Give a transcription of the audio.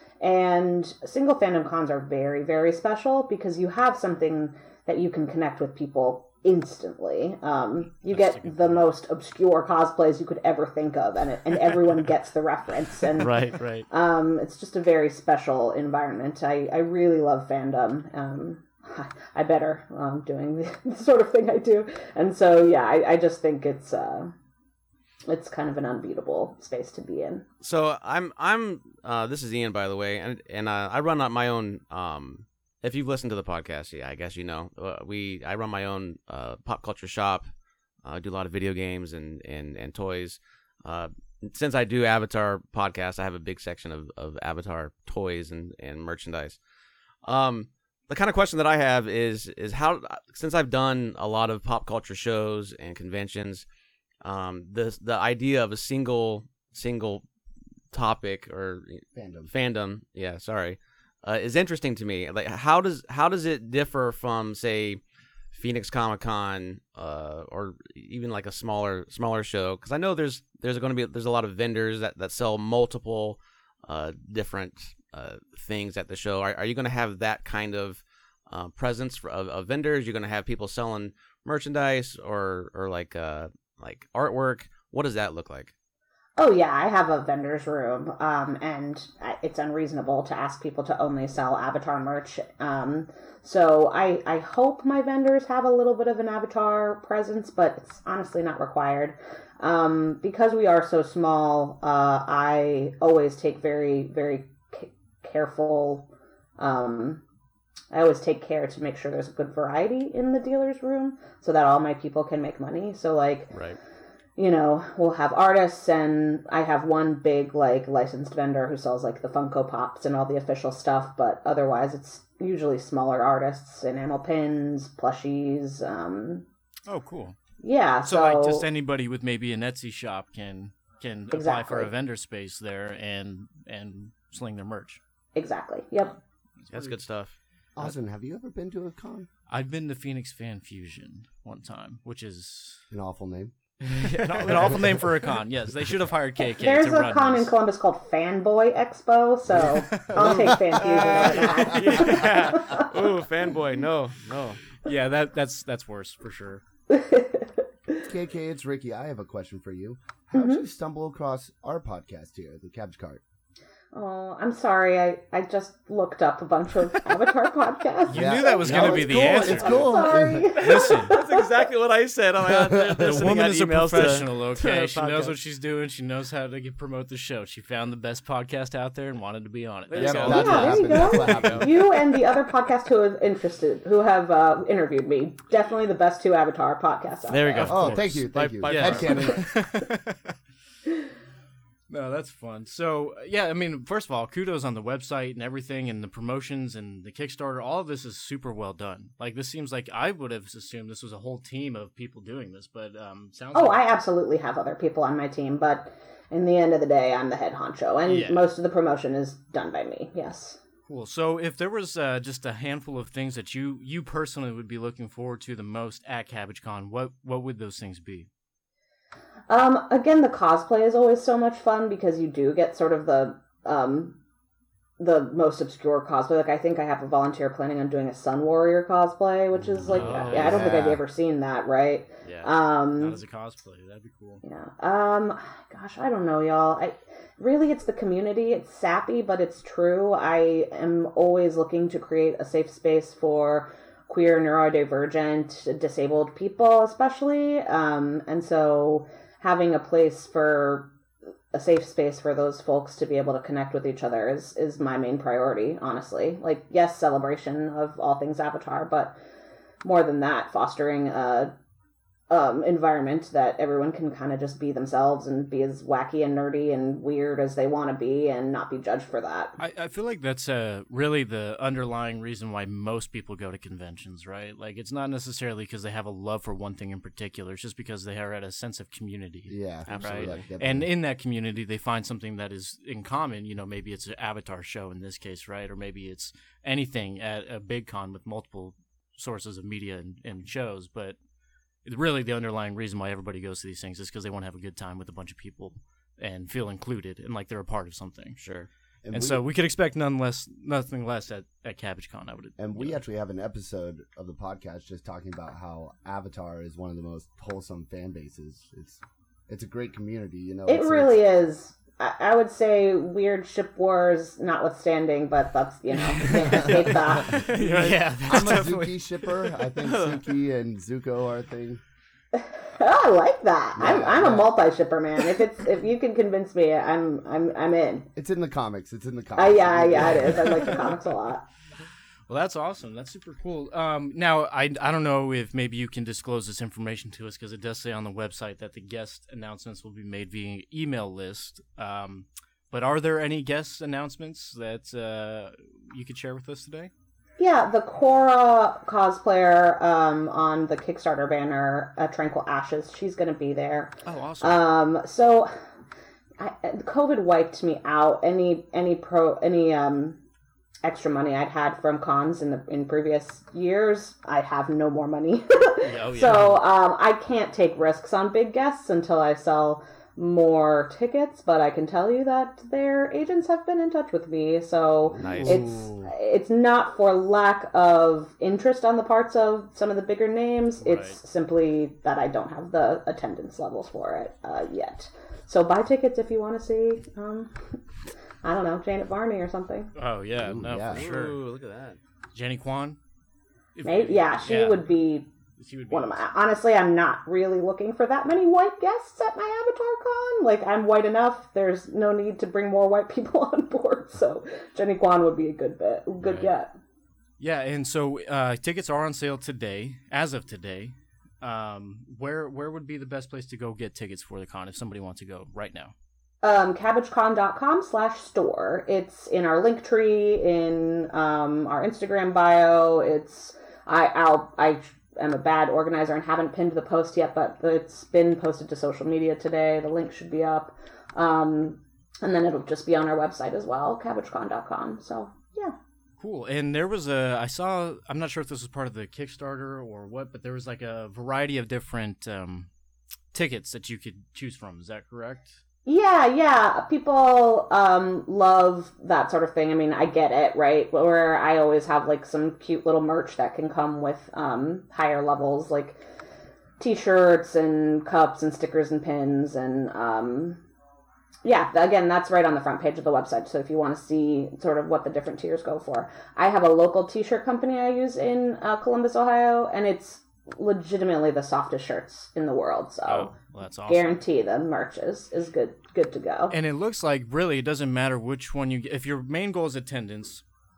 and single fandom cons are very, very special because you have something that you can connect with people instantly. Um, you That's a get good the point. most obscure cosplays you could ever think of, and, it, and everyone gets the reference. And Right. Right. um, it's just a very special environment. I, I really love fandom. Um, I better um, doing the sort of thing I do, and so yeah, I, I just think it's uh, it's kind of an unbeatable space to be in. So I'm I'm uh this is Ian by the way and and uh, I run out my own um if you've listened to the podcast yeah I guess you know uh, we I run my own uh pop culture shop uh, I do a lot of video games and and and toys uh since I do Avatar podcast, I have a big section of, of Avatar toys and, and merchandise. Um, the kind of question that I have is is how since I've done a lot of pop culture shows and conventions, um, the the idea of a single single topic or eh, Fandom. fandom, yeah, sorry, uh, is interesting to me. Like how does how does it differ from say Phoenix Comic Con uh, or even like a smaller smaller show? Because I know there's there's going to be there's a lot of vendors that that sell multiple uh, different uh, things at the show. Are, are you going to have that kind of uh, presence for, of, of vendors? You're going to have people selling merchandise or or like uh, like artwork. What does that look like? Oh yeah, I have a vendor's room, um, and I- it's unreasonable to ask people to only sell Avatar merch. Um, so I I hope my vendors have a little bit of an Avatar presence, but it's honestly not required. Um, because we are so small, uh, I always take very very c- careful. Um, I always take care to make sure there's good variety in the dealer's room, so that all my people can make money. So like Right. you know, we'll have artists, and I have one big like licensed vendor who sells like the Funko Pops and all the official stuff, but otherwise it's usually smaller artists, enamel pins, plushies, um, Oh, cool. yeah. So, So, like, just anybody with maybe an Etsy shop can can apply for a Exactly. vendor space there and and sling their merch. exactly, yep. That's good stuff. Austin, have you ever been to a con? I've been to Phoenix Fan Fusion one time, which is An awful name. an, an awful name for a con. Yes, they should have hired KK. There's to a run con this. in Columbus called Fanboy Expo, so I'll take Fan Fusion over that. Ooh, fanboy. No, no. Yeah, that that's that's worse for sure. KK, it's Ricky. I have a question for you. How did you stumble across our podcast here, the Cabbage Cart? Oh, I'm sorry. I, I just looked up a bunch of Avatar podcasts. You knew that was No, going to it's be the cool, answer. It's cool. Sorry. Listen, That's exactly what I said. I'm like, they're- they're the sending woman out is a emails to- professional. to okay, the she knows podcast. what she's doing. She knows how to get, promote the show. She found the best podcast out there and wanted to be on it. There That's you all go. Yeah, That's that what there happened. you That's what go. happened. You and the other podcast who have interested, who have uh, interviewed me, definitely the best two Avatar podcasts. Out There we go. Oh, thank you, thank By- you. by Yeah. far. Headcanon. no, that's fun. So, yeah, I mean, first of all, kudos on the website and everything and the promotions and the Kickstarter. All of this is super well done. Like, this seems like I would have assumed this was a whole team of people doing this, but um, sounds Oh, like I absolutely have other people on my team, but in the end of the day, I'm the head honcho, and Yeah. most of the promotion is done by me. Yes. Cool. So, if there was uh, just a handful of things that you you personally would be looking forward to the most at CabbageCon, what what would those things be? Um, again, the cosplay is always so much fun because you do get sort of the um, the most obscure cosplay. Like I think I have a volunteer planning on doing a Sun Warrior cosplay, which is like Oh, yeah, I don't think I've yeah. ever seen that, right? Yeah, Um, not as a cosplay. That'd be cool. Yeah. Um. Gosh, I don't know, y'all. I really, it's the community. It's sappy, but it's true. I am always looking to create a safe space for queer, neurodivergent, disabled people, especially. Um. And so, having a place for a safe space for those folks to be able to connect with each other is is my main priority. Honestly, like yes, celebration of all things Avatar, but more than that, fostering a um, environment that everyone can kind of just be themselves and be as wacky and nerdy and weird as they want to be and not be judged for that. I, I feel like that's uh, really the underlying reason why most people go to conventions, right? Like, it's not necessarily because they have a love for one thing in particular. It's just because they are at a sense of community. Yeah, Absolutely. Like, that- And in that community, they find something that is in common. You know, maybe it's an avatar show in this case, right? Or maybe it's anything at a big con with multiple sources of media and, and shows. But really, the underlying reason why everybody goes to these things is because they want to have a good time with a bunch of people and feel included and like they're a part of something. Sure. And, so we could expect none less, nothing less at, at Cabbage Con. I would. And you we know. actually have an episode of the podcast just talking about how Avatar is one of the most wholesome fan bases. It's it's a great community, you know. It it's- really is. I, I would say weird ship wars notwithstanding, but that's, you know, can't escape that. yeah, that's I'm a definitely- Zuki shipper. I think Suki and Zuko are a thing. Oh, I like that. I'm, Yeah, I'm yeah. a multi-shipper man. If it's if you can convince me, I'm I'm I'm in. It's in the comics. It's in the Uh, comics. yeah, yeah, it is. I like the comics a lot. Well, that's awesome. That's super cool. Um, now, I, I don't know if maybe you can disclose this information to us because it does say on the website that the guest announcements will be made via email list. Um, but are there any guest announcements that uh, you could share with us today? Yeah, the Cora cosplayer um, on the Kickstarter banner, uh, Tranquil Ashes, she's going to be there. Oh, awesome. Um, so, I, COVID wiped me out. Any any pro any um extra money I'd had from cons in the in previous years, I have no more money. oh, yeah. So um, I can't take risks on big guests until I sell more tickets. But I can tell you that their agents have been in touch with me, so Nice. it's it's not for lack of interest on the parts of some of the bigger names. Right. It's simply that I don't have the attendance levels for it uh, yet. So buy tickets if you want to see, um, I don't know, Janet Varney or something. oh yeah, Ooh, no, yeah. for sure. Ooh, look at that. Jenny Kwan. If- Maybe, yeah, she would be She would be one of my. Honestly, I'm not really looking for that many white guests at my Avatar Con. Like I'm white enough. There's no need to bring more white people on board. So Jenny Kwan would be a good bet, good Right. get. Yeah, and so uh, tickets are on sale today, as of today. Um, where where would be the best place to go get tickets for the con if somebody wants to go right now? um, cabbagecon.com slash store. It's in our link tree, in um, our Instagram bio. It's I I'll, I am a bad organizer and haven't pinned the post yet, but it's been posted to social media today. The link should be up, um, and then it'll just be on our website as well, cabbagecon.com. So yeah, Cool. And there was a I saw I'm not sure if this was part of the Kickstarter or what, but there was like a variety of different um, tickets that you could choose from. Is that correct? Yeah, yeah. People um, love that sort of thing. I mean, I get it, right? Where I always have like some cute little merch that can come with um, higher levels, like t-shirts and cups and stickers and pins and um, yeah. th- Again, that's right on the front page of the website. So if you want to see sort of what the different tiers go for, I have a local t-shirt company I use in uh, Columbus, Ohio, and it's legitimately the softest shirts in the world. So well, that's awesome. guarantee the merch is, is good good to go. And it looks like really it doesn't matter which one you get. If your main goal is attendance,